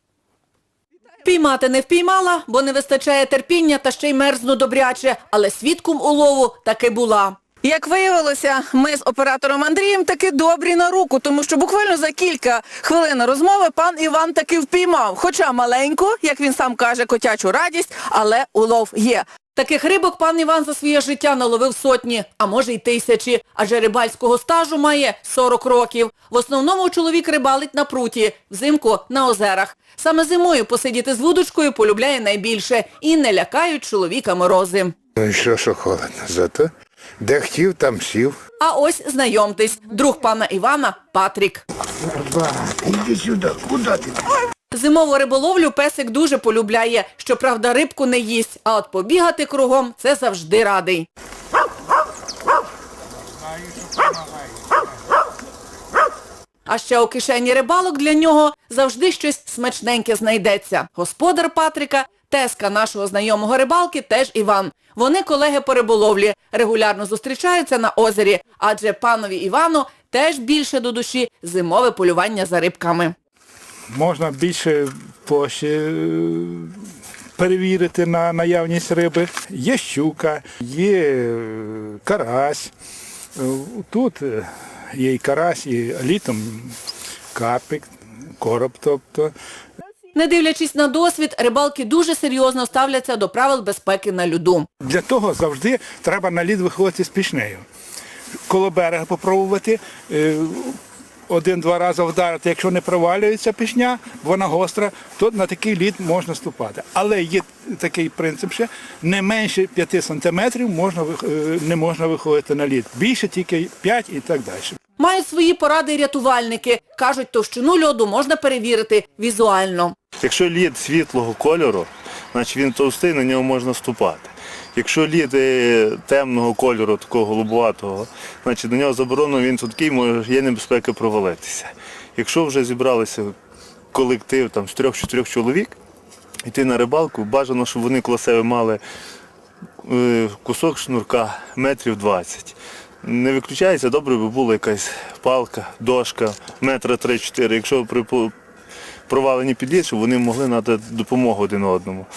Піймати не впіймала, бо не вистачає терпіння та ще й мерзну добряче, але свідком улову таки була. Як виявилося, ми з оператором Андрієм таки добрі на руку, тому що буквально за кілька хвилин розмови пан Іван таки впіймав, хоча маленьку, як він сам каже, котячу радість, але улов є. Таких рибок пан Іван за своє життя наловив сотні, а може й тисячі, адже рибальського стажу має 40 років. В основному чоловік рибалить на пруті, взимку на озерах. Саме зимою посидіти з вудочкою полюбляє найбільше і не лякають чоловіка морози. Ну і що, що холодно. Зато де хотів, там сів. А ось знайомтесь, друг пана Івана Патрік. Ба, іди сюди, куди ти? Зимову риболовлю песик дуже полюбляє. Щоправда, рибку не їсть, а от побігати кругом це завжди радий. А ще у кишені рибалок для нього завжди щось смачненьке знайдеться. Господар Патрика, теска нашого знайомого рибалки, теж Іван. Вони колеги по риболовлі, регулярно зустрічаються на озері, адже панові Івану теж більше до душі зимове полювання за рибками. можна більше площі е, перевірити на наявність риби. Є щука, є е, карась. Е, Тут є і карась, і літом карпик, короб. Тобто. Не дивлячись на досвід, рибалки дуже серйозно ставляться до правил безпеки на льоду. Для того завжди треба на лід виходити з пішнею. Коло берега попробувати. е, Один-два рази вдарити, якщо не провалюється пішня, вона гостра, то на такий лід можна ступати. Але є такий принцип ще, не менше 5 сантиметрів можна, е, не можна виходити на лід. Більше тільки 5 і так далі. Мають свої поради рятувальники. Кажуть, товщину льоду можна перевірити візуально. Якщо лід світлого кольору, значить він товстий, на нього можна ступати. Якщо лід е, темного кольору, такого голубуватого, значить до нього заборонено, він судкий, може є небезпека провалитися. Якщо вже зібралися колектив там, з трьох-чотирьох чоловік, йти на рибалку, бажано, щоб вони коло себе мали е, кусок шнурка метрів 20. Не виключається, добре би була якась палка, дошка, метра 3-4. Якщо провалені підліт, щоб вони могли надати допомогу один одному.